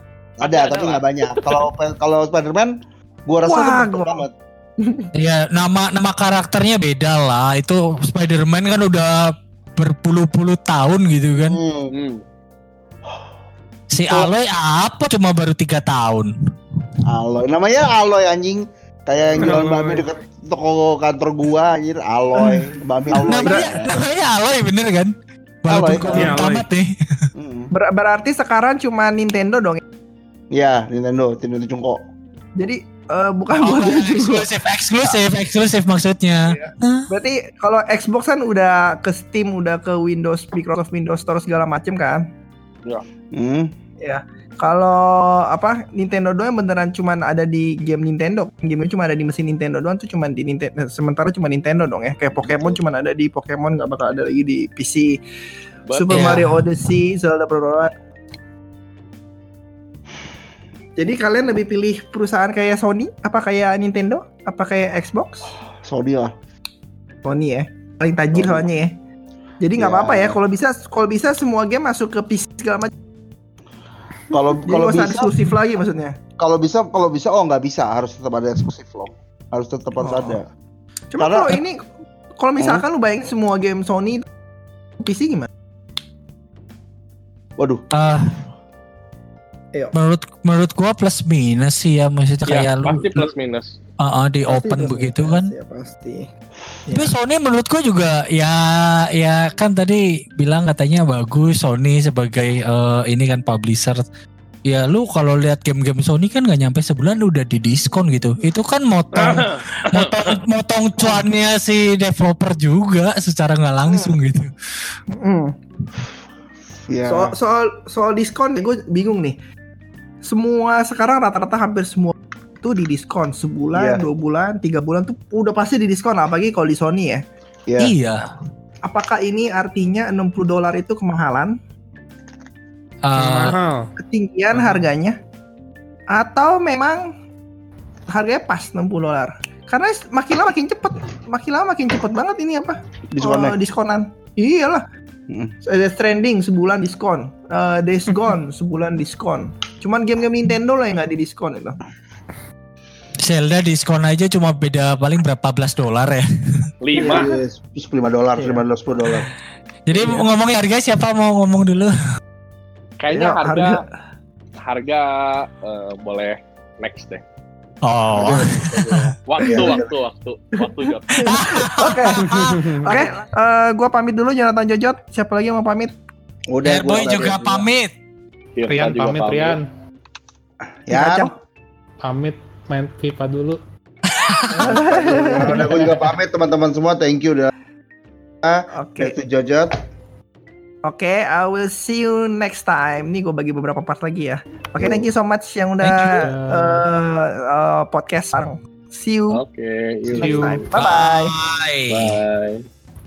Ada, ada tapi nggak banyak. Kalau kalau Spider-Man, gue rasa Wah, itu gua- banget. Ya nama nama karakternya beda lah. Itu Spider-Man kan udah berpuluh-puluh tahun gitu kan. Hmm. Hmm. Si. Aloy apa cuma baru tiga tahun. Aloy. Namanya Aloy anjing. Kayak yang jualan babi deket toko kantor gua anjir Aloy. Babi Aloy. Namanya namanya Aloy bener kan? Walaupun Aloy. kok Iya, belum Aloy. tamat nih. Ber- berarti sekarang cuma Nintendo dong. Ya, Nintendo, Nintendo Cungko. Jadi eh, bukan Oh, buat juga. eksklusif, eksklusif, eksklusif maksudnya. Berarti kalau Xbox kan udah ke Steam, udah ke Windows, Microsoft Windows Store segala macem kan? Hmm. Ya. Kalau apa Nintendo doang beneran cuman ada di game Nintendo. Game cuma ada di mesin Nintendo doang tuh cuman di Nintendo. Sementara cuma Nintendo dong ya. Kayak Pokemon cuman ada di Pokemon nggak bakal ada lagi di PC. But- Super Iya. Mario Odyssey, Zelda Bro. Jadi kalian lebih pilih perusahaan kayak Sony apa kayak Nintendo? Apa kayak Xbox? Sony lah. Sony ya. Paling tajir soalnya ya. Jadi nggak Ya. apa-apa ya kalau bisa kalau bisa semua game masuk ke PC segala macam. Kalau kalau bisa eksklusif lagi maksudnya. kalau bisa kalau bisa oh nggak bisa harus tetap ada eksklusif loh. Harus tetap harus Oh. ada. Cuma Karena- kalau ini kalau misalkan lu bayangin semua game Sony PC gimana? Waduh. Ah, Ayo. menurut menurut gua plus minus sih ya maksudnya Ya, kayak lu pasti plus minus. Ah, ah, di Pasti open begitu ya, kan. Ya pasti. Tapi Sony menurut gua juga ya ya kan tadi bilang katanya bagus Sony sebagai eh, ini kan publisher. Ya lu kalau lihat game-game Sony kan nggak nyampe sebulan udah di diskon gitu. Itu kan motong motong motong cuannya si developer juga secara nggak langsung gitu. Hmm. Ya. Soal soal soal diskon gue bingung nih. Semua sekarang rata-rata hampir semua itu di diskon sebulan, Iya. dua bulan, tiga bulan tuh udah pasti di diskon apalagi kalau di Sony ya. ya. Iya. Apakah ini artinya 60 dolar itu kemahalan, Mahal. ketinggian Hmm. harganya, atau memang harganya pas 60 dolar? Karena makin lama makin cepet, makin lama makin cepet banget ini apa? Diskonnya. Eh, diskonan. Iyalah. Mm. Ada trending sebulan diskon, Eh, Days Gone sebulan diskon. Cuman game-game Nintendo lah yang nggak di diskon itu. Zelda diskon aja cuma beda paling berapa belas dolar ya. Lima. Yes, 5 dolar, Iya. 5 dolar, 10 dolar. Jadi Iya. ngomongin harga siapa mau ngomong dulu? Kayaknya Ya, harga, harga- harga eh, boleh next deh. Oh. Waktu, Iya. waktu, waktu, waktu Jot. Oke. Oke, eh, gua pamit dulu Jonathan Jojot. Siapa lagi yang mau pamit? Udah Boy gua juga pamit. Rian juga pamit, Rian. Ya, Kacau. Pamit main FIFA dulu. udah gue juga pamit teman-teman semua. Thank you udah. Oke. To Jojot. Oke, I will see you next time. Nih gue bagi beberapa part lagi ya. Oke, thank you so much yang udah Thank you. eh, eh, podcast bareng. See you Oke, yuk. next you. time. Bye bye. Bye. Bye.